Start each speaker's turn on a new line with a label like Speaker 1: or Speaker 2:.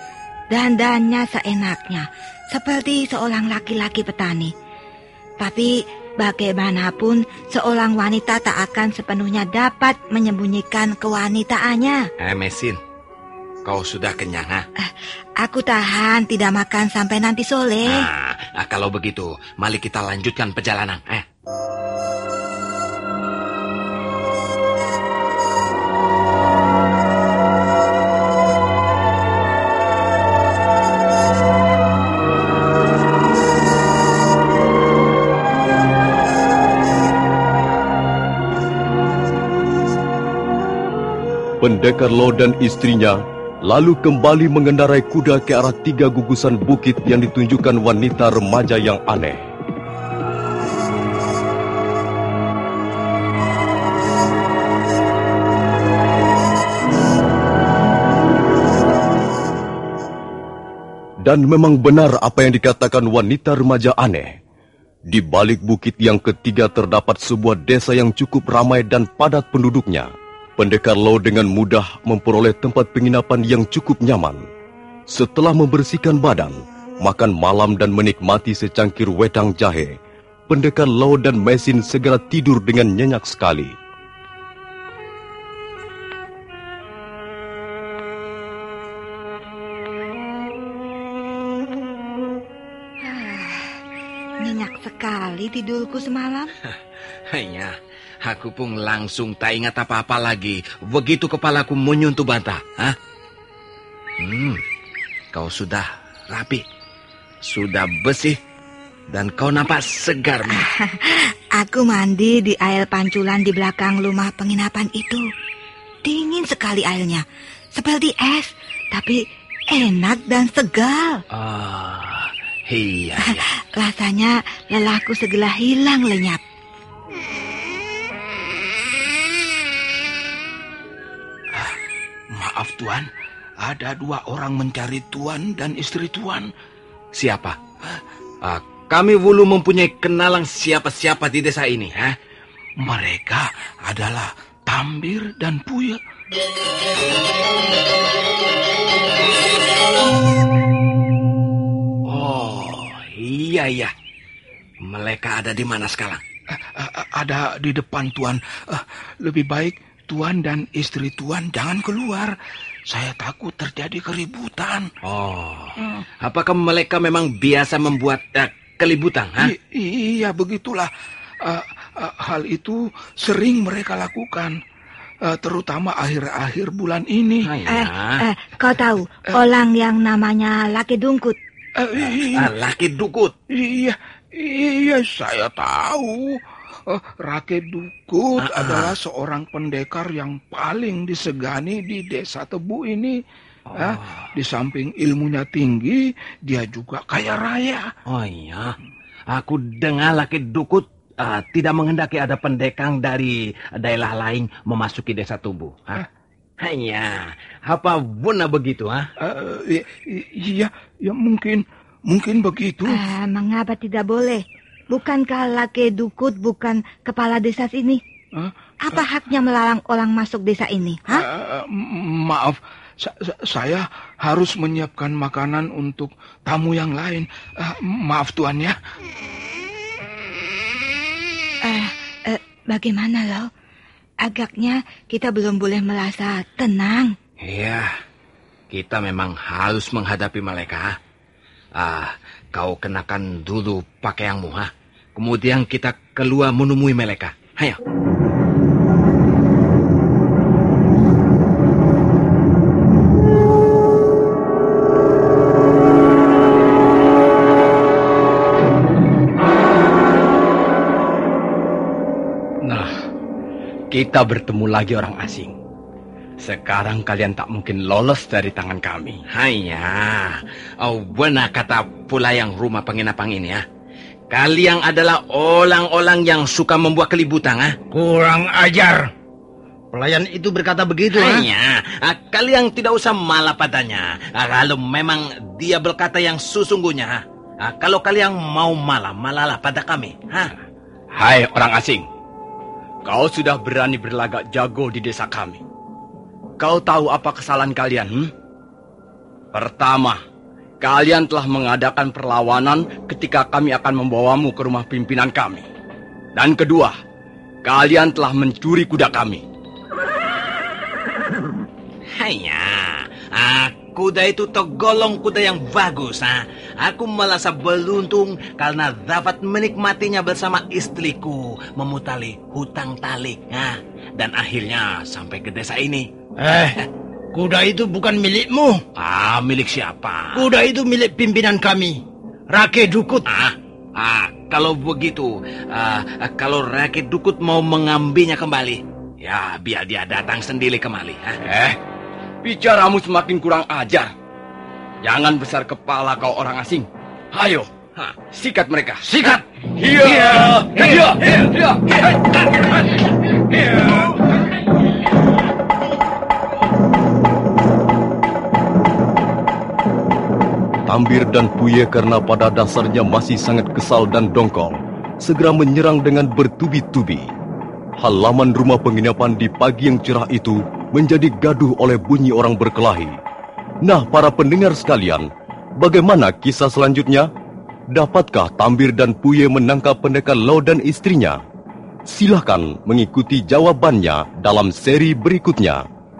Speaker 1: Dandannya seenaknya, seperti seorang laki-laki petani. Tapi Bagaimanapun, seorang wanita tak akan sepenuhnya dapat menyembunyikan kewanitaannya.
Speaker 2: Eh, Mesin, kau sudah kenyang, ha?
Speaker 1: Aku tahan tidak makan sampai nanti sore.
Speaker 2: Nah, ah, kalau begitu, mari kita lanjutkan perjalanan. Eh.
Speaker 3: Pendekar Lo dan istrinya lalu kembali mengendarai kuda ke arah tiga gugusan bukit yang ditunjukkan wanita remaja yang aneh. Dan memang benar apa yang dikatakan wanita remaja aneh. Di balik bukit yang ketiga terdapat sebuah desa yang cukup ramai dan padat penduduknya. Pendekar Lo dengan mudah memperoleh tempat penginapan yang cukup nyaman. Setelah membersihkan badan, makan malam dan menikmati secangkir wedang jahe, pendekar Lo dan Mesin segera tidur dengan nyenyak sekali.
Speaker 1: Nyenyak sekali tidurku semalam.
Speaker 2: Hanya, aku pun langsung tak ingat apa-apa lagi. Begitu kepalaku menyentuh bata. Hah? Hmm, kau sudah rapi, sudah bersih, dan kau nampak segar.
Speaker 1: Aku mandi di air panculan di belakang rumah penginapan itu. Dingin sekali airnya, seperti es, tapi enak dan segar.
Speaker 2: Ah, iya, iya.
Speaker 1: Rasanya lelahku segera hilang lenyap.
Speaker 4: Maaf Tuan, ada dua orang mencari Tuan dan istri Tuan.
Speaker 2: Siapa? Ah, kami belum mempunyai kenalan siapa-siapa di desa ini. Ha?
Speaker 4: Mereka adalah Tambir dan Puya.
Speaker 2: Oh, iya, iya. Mereka ada di mana sekarang?
Speaker 4: Eh, eh, Ada di depan Tuan. Lebih baik Tuan dan istri Tuan jangan keluar. Saya takut terjadi keributan.
Speaker 2: Oh, apakah mereka memang biasa membuat eh, kelibutan? Ha?
Speaker 4: I- iya, begitulah. Eh, eh, hal itu sering mereka lakukan. Eh, terutama akhir-akhir bulan ini.
Speaker 2: Ah,
Speaker 1: Eh,
Speaker 2: iya.
Speaker 1: eh, kau tahu orang yang namanya Laki Dungkut?
Speaker 4: Eh, iya,
Speaker 2: Ah, laki dukut.
Speaker 4: iya, iya, saya tahu. Eh, Rakyat Dukut
Speaker 2: Ah, ah.
Speaker 4: adalah seorang pendekar yang paling disegani di desa Tebu ini. Eh, di samping ilmunya tinggi, dia juga kaya raya.
Speaker 2: Oh iya, aku dengar laki dukut ah, tidak menghendaki ada pendekang dari daerah lain memasuki desa tubuh. Ha? Hanya, apa benar begitu? Ha?
Speaker 4: Eh, i- i- iya, ya mungkin, mungkin begitu.
Speaker 1: Eh, mengapa tidak boleh? Bukankah Laki Dukut bukan kepala desa sini?
Speaker 4: Hah?
Speaker 1: Apa haknya melarang orang masuk desa ini? Hah?
Speaker 4: Eh, m- maaf, sa- sa- saya harus menyiapkan makanan untuk tamu yang lain. Eh, maaf tuan ya.
Speaker 1: Eh, eh, bagaimana loh? Agaknya kita belum boleh merasa tenang.
Speaker 2: Iya, kita memang harus menghadapi mereka. Ah, kau kenakan dulu pakaianmu, ha? Kemudian kita keluar menemui mereka. Ayo.
Speaker 5: Nah, kita bertemu lagi orang asing. Sekarang kalian tak mungkin lolos dari tangan kami.
Speaker 2: Hanya, oh benar kata pula yang rumah penginapan ini ya. Kalian adalah orang-orang yang suka membuat kelibutan, ah.
Speaker 6: Kurang ajar. Pelayan itu berkata begitu, ha?
Speaker 2: Hanya, ah, kalian tidak usah malah padanya. Ah, kalau memang dia berkata yang sesungguhnya, ah. Ah, kalau kalian mau malah, malalah pada kami, ha?
Speaker 5: Hai orang asing, kau sudah berani berlagak jago di desa kami. Kau tahu apa kesalahan kalian? Hmm? Pertama, kalian telah mengadakan perlawanan ketika kami akan membawamu ke rumah pimpinan kami. Dan kedua, kalian telah mencuri kuda kami.
Speaker 2: Hanya, ah, kuda itu tergolong kuda yang bagus. Ah. Aku merasa beruntung karena dapat menikmatinya bersama istriku, memutali hutang talik. Ah. Dan akhirnya sampai ke desa ini.
Speaker 6: Eh, kuda itu bukan milikmu.
Speaker 2: Ah, milik siapa?
Speaker 6: Kuda itu milik pimpinan kami, Rake Dukut.
Speaker 2: Ah, ah kalau begitu, ah, kalau Rake Dukut mau mengambilnya kembali, ya biar dia datang sendiri kembali. Ah.
Speaker 5: Eh, bicaramu semakin kurang ajar. Jangan besar kepala kau orang asing. Ayo, ha, sikat mereka.
Speaker 2: Sikat!
Speaker 5: Iya, iya, iya, iya.
Speaker 3: Tambir dan Puye karena pada dasarnya masih sangat kesal dan dongkol, segera menyerang dengan bertubi-tubi. Halaman rumah penginapan di pagi yang cerah itu menjadi gaduh oleh bunyi orang berkelahi. Nah, para pendengar sekalian, bagaimana kisah selanjutnya? Dapatkah Tambir dan Puye menangkap pendekar Lo dan istrinya? Silahkan mengikuti jawabannya dalam seri berikutnya.